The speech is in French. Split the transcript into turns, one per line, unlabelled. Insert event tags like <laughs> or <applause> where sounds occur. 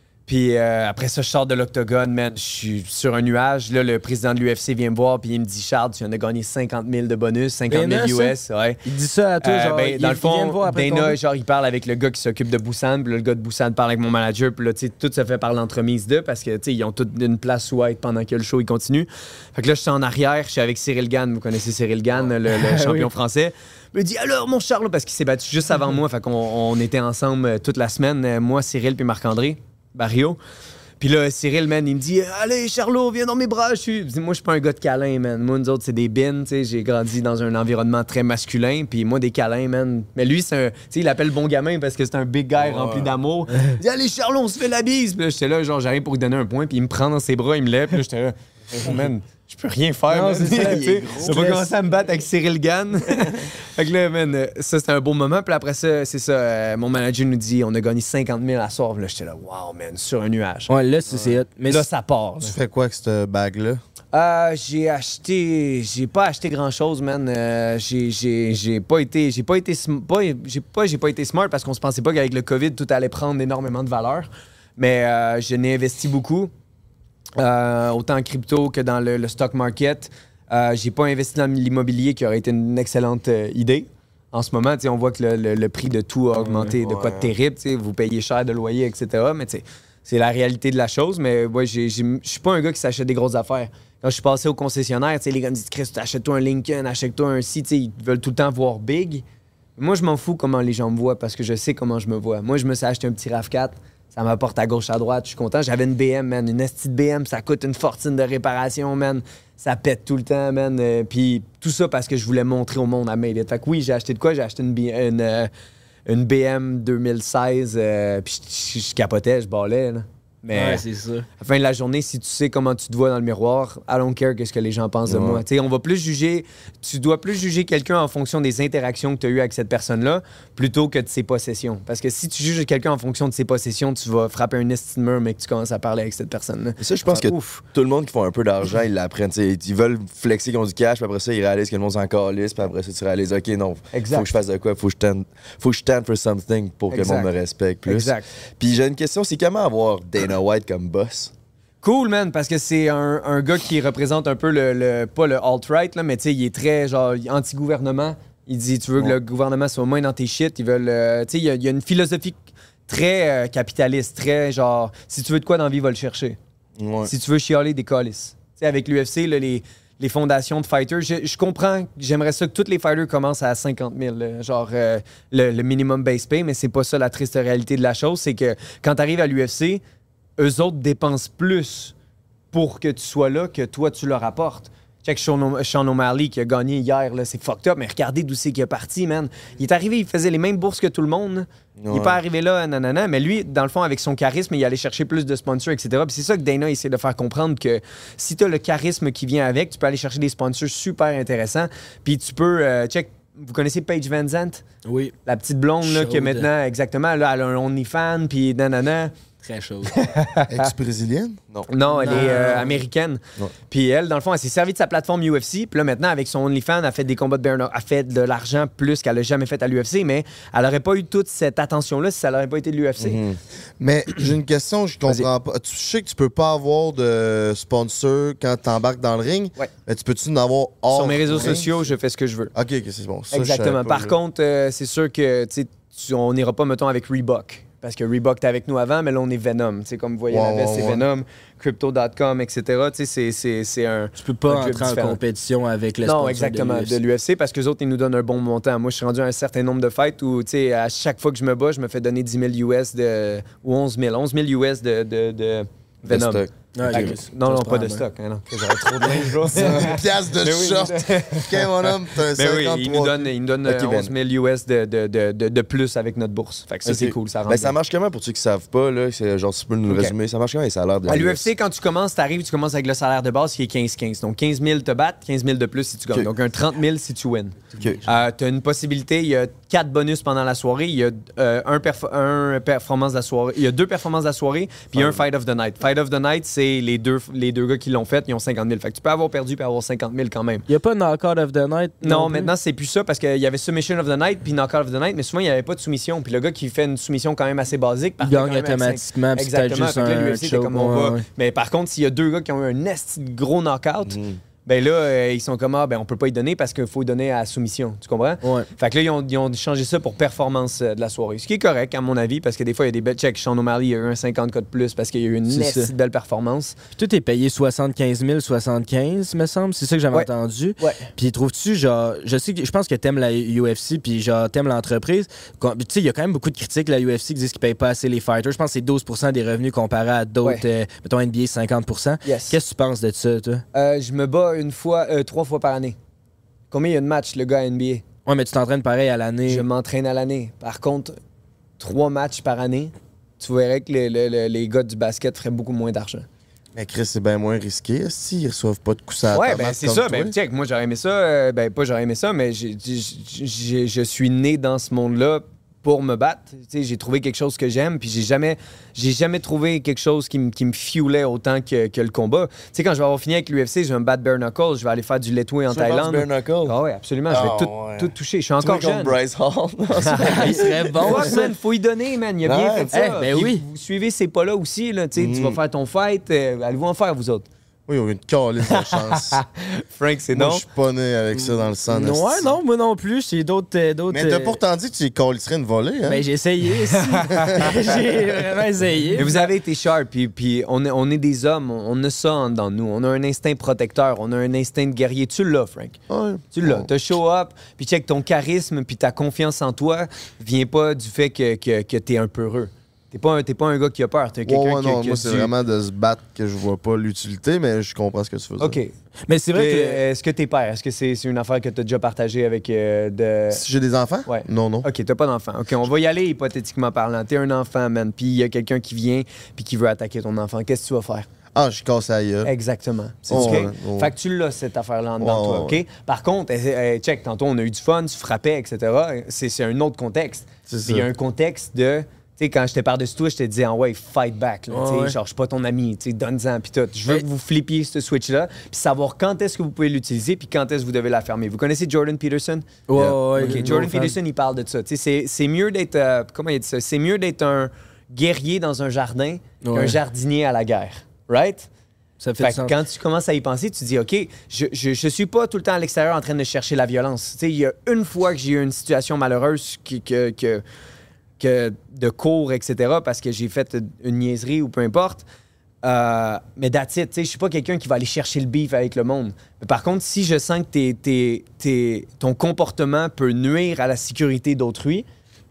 Puis euh, après ça, je sors de l'octogone, man. Je suis sur un nuage. Là, le président de l'UFC vient me voir, puis il me dit Charles, tu viens de gagner 50 000 de bonus, 50 000
Dana,
US.
ça?
Ouais.
Il dit ça à toi,
Euh,
genre,
ben, dans le fond, Dana, genre, il parle avec le gars qui s'occupe de Busan, puis là, le gars de Busan parle avec mon manager, puis là, tu sais, tout se fait par l'entremise d'eux, parce que, tu sais, ils ont toute une place où être pendant que le show, il continue. Fait que là, je suis en arrière, je suis avec Cyril Gann, vous connaissez Cyril Gann, le, le <laughs> champion
Oui.
français. Il me dit, alors, mon Charles, parce qu'il s'est battu juste avant moi, fait qu'on on était ensemble euh, toute la semaine, euh, moi, Cyril, puis Marc-André Barrio. Puis là, Cyril, man, il me dit Allez, Charlot, viens dans mes bras. Je suis... Moi, je suis pas un gars de câlin, man. Moi, nous autres, c'est des bins. tu sais. J'ai grandi dans un environnement très masculin. Puis moi, des câlins, man. Mais lui, c'est un. Tu sais, il appelle bon gamin parce que c'est un big guy rempli d'amour. <laughs> Il dit Allez, Charlot, on se fait la bise. Puis là, j'étais là, genre, j'arrive pour lui donner un point. Puis il me prend dans ses bras, il me lève. Puis là, j'étais là Oh, <laughs> man, je peux rien faire,
Non, c'est ça, <laughs>
Tu sais, pas commencer à me battre avec Cyril Gann. <laughs> fait que là, man, ça, c'était un beau moment. Puis après ça, c'est ça. euh, mon manager nous dit On a gagné 50 000 à soir. Là, j'étais là Wow, man, sur un nuage.
Ouais, là, c'est- c'est hot. Mais
là, ça part.
Tu fais quoi avec cette bague-là?
Euh, j'ai acheté. J'ai pas acheté grand chose, man. Euh, j'ai- j'ai j'ai pas été. J'ai pas été. sm- pas- J'ai pas, j'ai pas été smart parce qu'on se pensait pas qu'avec le COVID, tout allait prendre énormément de valeur. Mais euh, je n'ai investi beaucoup. Euh, autant en crypto que dans le, le stock market. Euh, j'ai pas investi dans l'immobilier qui aurait été une excellente euh, idée. En ce moment, on voit que le, le- le prix de tout a augmenté de quoi de terrible. Vous payez cher de loyer, etc. Mais c'est la réalité de la chose. Mais ouais, je suis pas un gars qui s'achète des grosses affaires. Quand je suis passé au concessionnaire, les gars me disent Chris, achète-toi un Lincoln, achète-toi un sais, Ils veulent tout le temps voir big. Moi, je m'en fous comment les gens me voient parce que je sais comment je me vois. Moi, je me suis acheté un petit RAV4. Ça m'apporte à gauche, à droite. Je suis content. J'avais une BM, man. Une esti de BM. Ça coûte une fortune de réparation, man. Ça pète tout le temps, man. Euh, Puis tout ça parce que je voulais montrer au monde à Made It. Fait que oui, j'ai acheté de quoi? J'ai acheté une, une, euh, BM 2016. euh, puis je- je capotais, je ballais, là. Mais
Ouais, c'est ça.
à la fin de la journée, si tu sais comment tu te vois dans le miroir, I don't care qu'est-ce que les gens pensent de moi. Tu sais, on va plus juger, tu dois plus juger quelqu'un en fonction des interactions que tu as eues avec cette personne-là plutôt que de ses possessions. Parce que si tu juges quelqu'un en fonction de ses possessions, tu vas frapper un estime mur, mais que tu commences à parler avec cette personne-là.
Ça, je pense que
Ouf.
tout le monde qui font un peu d'argent, ils l'apprennent. t'sais, Ils veulent flexer qu'ils ont du cash, puis après ça, ils réalisent que le monde s'en calisse, puis après ça, tu réalises, OK, non,
Exact.
faut que je fasse de quoi, faut que je stand, faut que je stand for something pour que
Exact.
le monde me respecte plus.
Exact.
Puis j'ai une question, c'est comment avoir Dana White comme boss?
Cool, man, parce que c'est un, un gars qui représente un peu le, le- pas le alt-right, là, mais tu sais, il est très, genre, anti-gouvernement. Il dit, tu veux que le gouvernement soit moins dans tes shit. Ils veulent, euh, tu sais, il y, a- il y a une philosophie très euh, capitaliste, très, genre, si tu veux de quoi dans la vie, va le chercher.
Ouais.
Si tu veux chialer, des colis. Tu sais, avec l'UFC, les, les fondations de fighters, je, je comprends, j'aimerais ça que tous les fighters commencent à 50 000, là, genre euh, le, le minimum base pay, mais c'est pas ça la triste réalité de la chose. C'est que quand tu arrives à l'UFC, eux autres dépensent plus pour que tu sois là que toi, tu leur apportes. Check Sean, O'Malley qui a gagné hier, là, c'est fucked up, mais regardez d'où c'est qu'il est parti, man. Il est arrivé, il faisait les mêmes bourses que tout le monde. Il n'est pas arrivé là, nanana, mais lui, dans le fond, avec son charisme, il allait chercher plus de sponsors, etc. Puis c'est ça que Dana essaie de faire comprendre que si tu as le charisme qui vient avec, tu peux aller chercher des sponsors super intéressants. Puis tu peux, euh, check, vous connaissez Paige Van Zandt?
Oui.
La petite blonde là, qui est maintenant, exactement, là, elle a un OnlyFans, puis nanana.
Très chaud. <laughs>
Ex-brésilienne?
Non.
Non, elle
Non.
est euh, américaine.
Ouais.
Puis elle, dans le fond, elle s'est servie de sa plateforme UFC. Puis là, maintenant, avec son OnlyFans, elle fait des combats de knuckle. Elle fait de l'argent plus qu'elle a jamais fait à l'UFC, mais elle aurait pas eu toute cette attention-là si ça n'aurait pas été de l'UFC.
Mhm.
Mais j'ai une question, je comprends pas. Tu sais que tu peux pas avoir de sponsor quand tu embarques dans le ring,
Ouais.
mais tu peux-tu en avoir hors
Sur mes réseaux
ring?
sociaux, je fais ce que je veux.
Ok, ok, c'est bon. Ça,
Exactement. Par contre, euh, c'est sûr que tu sais, tu- on n'ira pas, mettons, avec Reebok. Parce que Reebok était avec nous avant, mais là, on est Venom. Tu sais, comme vous voyez, la veste, c'est. Venom, Crypto.com, etc. Tu sais, c'est- c'est- c'est un.
Tu peux pas
un
entrer en compétition avec le
Non, exactement,
de
l'UFC, parce que les autres, ils nous donnent un bon montant. Moi, je suis rendu à un certain nombre de fights où, tu sais, à chaque fois que je me bats, je me fais donner 10 000 US de, ou 11 000, 11 000 US de, de, de Venom.
Ça,
non, non, pas de stock. hein, non. J'aurais trop de linge, bro.
Une <laughs> pièce de
Mais oui,
short. ok, mon homme, t'as un
Mais
53.
oui, il nous donne, il nous donne
Ok,
euh,
Ben.
11 000 US de, de, de, de, de plus avec notre bourse. Fait que ça, c'est cool, ça rend
Ben, ça marche comment pour ceux qui savent pas, là? C'est genre, si tu peux nous résumer, ça marche comment? Les salaires de
À l'UFC, quand tu commences, tu arrives, tu commences avec le salaire de base qui est 15-15. Donc 15 000 te battent, 15 000 de plus si tu gagnes. Donc un 30 000 si tu wins.
Ok.
tu as une possibilité, il y a quatre bonus pendant la soirée. Il y a euh, un, perfo- un performance de la soirée. Il y a deux performances de la soirée, puis un Fight of the Night. Fight of the Night, c'est les deux, les deux gars qui l'ont fait, ils ont 50 000. Fait que tu peux avoir perdu puis avoir 50 000 quand même.
Il n'y a pas Knockout of the Night?
Non,
plus?
maintenant c'est plus ça parce qu'il y avait Submission of the Night puis Knockout of the Night, mais souvent il n'y avait pas de soumission. Puis le gars qui fait une soumission quand même assez basique, partait
gagne automatiquement,
Exactement.
juste un
comme on
ouais,
va.
ouais.
Mais par contre, s'il y a deux gars qui ont eu un esti gros knockout, ben là, euh, ils sont comme, ah, ben on peut pas y donner parce qu'il faut donner à soumission. Tu comprends?
Ouais.
Fait que là, ils ont, ils ont changé ça pour performance euh, de la soirée. Ce qui est correct, à mon avis, parce que des fois, il y a des belles checks. Sean O'Malley, il y a eu un 50 cas de plus parce qu'il y a eu une belle performance.
Puis toi, t'es payé 75 000, 75, me semble. C'est ça que j'avais
Ouais.
entendu.
Ouais.
Puis trouves-tu, genre, je sais que je pense que t'aimes la UFC, puis genre, t'aimes l'entreprise. Tu sais, il y a quand même beaucoup de critiques, la UFC, qui disent qu'ils payent pas assez les fighters. Je pense que c'est 12 des revenus comparé à d'autres, euh, mettons NBA, 50
Yes.
Qu'est-ce que tu penses de ça, toi?
Euh, je me bats une fois, euh, trois fois par année. Combien il y a de matchs, le gars à NBA?
Ouais, mais tu t'entraînes pareil à l'année.
Je m'entraîne à l'année. Par contre, trois matchs par année, tu verrais que les, les- les- gars du basket feraient beaucoup moins d'argent.
Mais Chris, c'est bien moins risqué, si ils reçoivent pas de coups à la
Ouais, ben c'est ça. Ben, check, moi j'aurais aimé ça. euh, ben, pas j'aurais aimé ça, mais je suis né dans ce monde-là pour me battre. Tu sais, J'ai trouvé quelque chose que j'aime, puis j'ai jamais, j'ai jamais trouvé quelque chose qui, me- qui me fuelait autant que, que le combat. Tu sais, quand je vais avoir fini avec l'UFC, je vais me battre bare knuckle, je vais aller faire du letway en Thaïlande.
bare knuckle?
Ah ouais, absolument. Je vais
Ah
tout,
ouais.
tout toucher. Je suis encore jeune.
Bryce Hall. <laughs>
Il serait bon,
Fuck,
ça.
man, faut y donner, man. Il a bien
Ouais.
fait ça.
Eh, ben oui.
Vous suivez ces pas-là aussi, là. Tu sais, tu
Mm.
vas faire ton fight. euh, Allez-vous en faire, vous autres?
Oui, on a une calice de <laughs> chance.
Frank, c'est
Moi,
non?
je suis pas né avec ça dans le sang.
Ouais,
esti.
non, moi non plus. C'est d'autres. euh, d'autres
Mais t'as
euh,
pourtant dit que tu calisserais une volée, hein?
Ben, j'ai essayé, <laughs> si. j'ai vraiment essayé.
Mais vous avez été sharp, puis, puis on, est, on est des hommes, on, on a ça en dans nous. On a un instinct protecteur, on a un instinct de guerrier. Tu l'as, Frank.
Ouais.
Tu l'as.
Ouais.
T'as show up, puis check ton charisme, puis ta confiance en toi vient pas du fait que, que, que t'es un peu heureux. T'es pas, un- t'es pas un gars qui a peur, t'es
Ouais,
quelqu'un
ouais,
qui,
non, moi, c'est vraiment de se battre que je vois pas l'utilité, mais je comprends ce que tu dire.
OK.
Mais c'est vrai
Que-
que.
Est-ce que t'es père? Est-ce que c'est c'est une affaire que t'as déjà partagée avec euh, de...
Si j'ai des enfants?
Ouais.
Non, non.
OK, t'as pas d'enfant. OK, on va y aller hypothétiquement parlant. T'es un enfant, man, puis il y a quelqu'un qui vient puis qui veut attaquer ton enfant. Qu'est-ce que tu vas faire?
Ah, je casse gueule.
Exactement. C'est
Oh,
OK?
ouais, oh.
Fait que tu l'as, cette affaire-là en dedans toi, OK?
ouais.
Par contre, eh, eh, check, tantôt, on a eu du fun, tu frappais, etc. C'est c'est un autre contexte.
C'est
Mais
ça.
il y a un contexte de... Sais, quand j'étais par-dessus toi, je te disais, ah ouais, fight back. Là,
Ouais.
Genre, je suis pas ton ami, donne-en, puis tout. Je veux que vous flippiez ce switch-là, puis savoir quand est-ce que vous pouvez l'utiliser, puis quand est-ce que vous devez la fermer. Vous connaissez Jordan Peterson?
Ouais,
Yeah.
gros
Jordan
fan.
Peterson, il parle de ça. C'est- c'est mieux d'être. euh, comment il dit ça? C'est mieux d'être un guerrier dans un jardin qu'un
Ouais.
jardinier à la guerre. Right?
Ça fait,
Fait que quand tu commences à y penser, tu dis, OK, je, je, je suis pas tout le temps à l'extérieur en train de chercher la violence. Il y a une fois que j'ai eu une situation malheureuse qui- que, que, que de cours, etc., parce que j'ai fait une niaiserie ou peu importe. Euh, mais that's it, je suis pas quelqu'un qui va aller chercher le beef avec le monde. Mais par contre, si je sens que t'es- t'es- t'es- ton comportement peut nuire à la sécurité d'autrui,